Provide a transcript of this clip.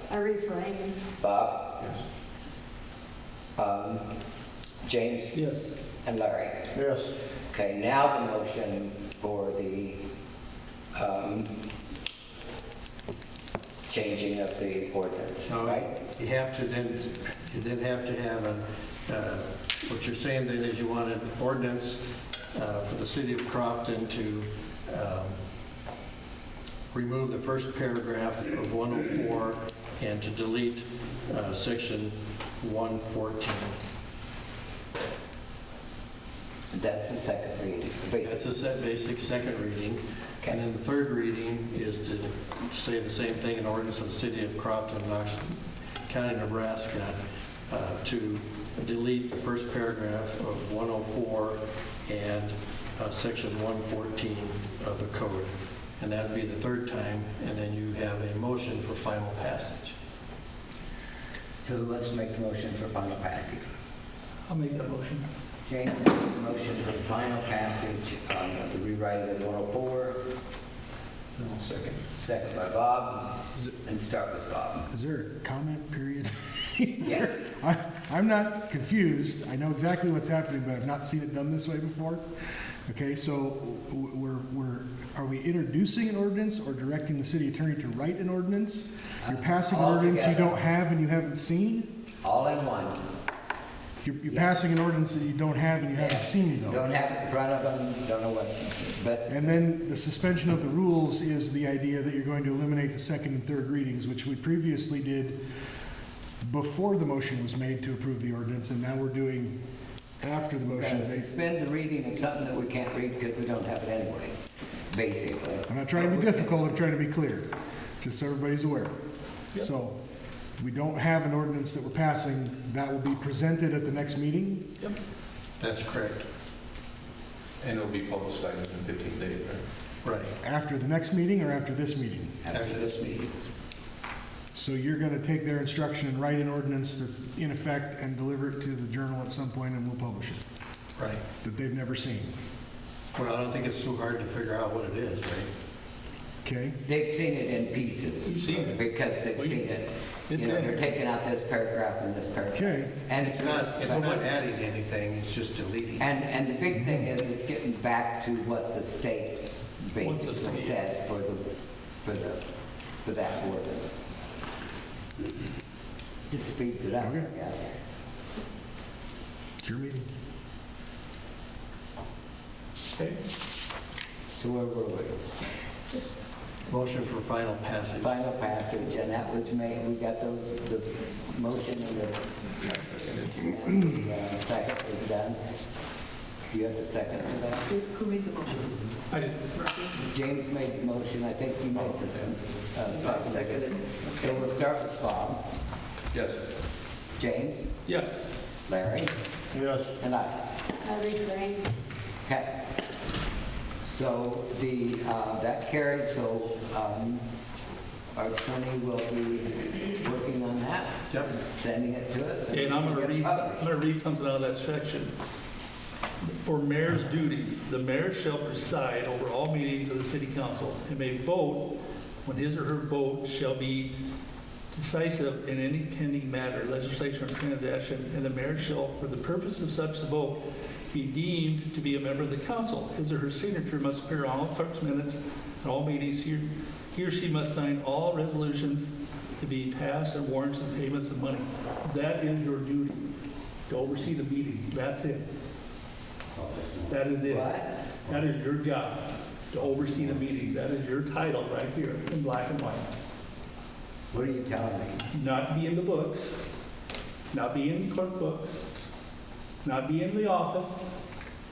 I refrain. Bob, um, James, Yes. and Larry. Yes. Okay, now the motion for the um, changing of the ordinance, so right? you have to then, you then have to have a, uh, what you're saying then is you want an ordinance uh, for the city of Crofton to um, remove the first paragraph of 104 and to delete uh, section 114. That's the second reading. That's a set basic second reading. And then the third reading is to say the same thing, an ordinance of the city of Crofton, Knox County, Nebraska, uh, to delete the first paragraph of 104 and uh, section 114 of the code. And that'd be the third time, and then you have a motion for final passage. So who wants to make the motion for final passage? I'll make that motion. James makes a motion for final passage on the rewriting of 104. second. Second by Bob, and start with Bob. Is there a comment period? Yeah, I, I'm not confused. I know exactly what's happening, but I've not seen it done this way before. Okay, so w- we're, we're, are we introducing an ordinance or directing the city attorney to write an ordinance? You're passing an ordinance you Altogether. don't have and you haven't seen? all in one. You're, you're Yeah. passing an ordinance that you don't have and you haven't seen though. Don't have it in front of them, don't know what, but, And then the suspension of the rules is the idea that you're going to eliminate the second and third readings, which we previously did before the motion was made to approve the ordinance, and now we're doing after the motion is gotta made. suspend the reading of something that we can't read because we don't have it anyway, basically. I'm not trying to be difficult, I'm trying to be clear, just so everybody's aware. So, we don't have an ordinance that we're passing, that will be presented at the next meeting? That's correct. And it'll be publicized in 15 days, right? Right. After the next meeting or after this meeting? After this meeting. So you're gonna take their instruction and write an ordinance that's in effect and deliver it to the journal at some point and we'll publish it, Right. that they've never seen, Well, I don't think it's too hard to figure out what it is, right? okay? They've seen it in pieces. Because they've seen it. You know, they're taking out this paragraph and this paragraph. Okay. And It's not, it's not adding anything, it's just deleting. And, and the big thing is, it's getting back to what the state basically says for the, for the, for that ordinance. Just speeds it up, I Okay. guess. It's your meeting. So where were we? Motion for final passage. Final passage, and that was made, we got those, the motion and the, and the uh, second is done. Do you have the second for that? Who who made the motion? I did. James made the motion, I think you made the uh, second. So we'll start with Bob. Yes. James, Yes. Larry, Yes. and I. I refrain. Okay. So the, uh, that carries, so um, our attorney will be working on that, Yep. sending it to us. And I'm gonna we'll read, get it I'm published. gonna read something out of that section. For mayor's duties, the mayor shall preside over all meetings of the city council and may vote when his or her vote shall be decisive in any pending matter, legislation or transaction, and the mayor shall, for the purpose of such vote, be deemed to be a member of the council. His or her signature must appear on all clerk's minutes at all meetings. He or- He or she must sign all resolutions to be passed and warrants and payments of money. That is your duty, to oversee the meeting. That's it. That is it. What? That is your job, to oversee the meetings. That is your title right here in black and white What are you telling me? not be in the books, not be in the clerk books, not be in the office.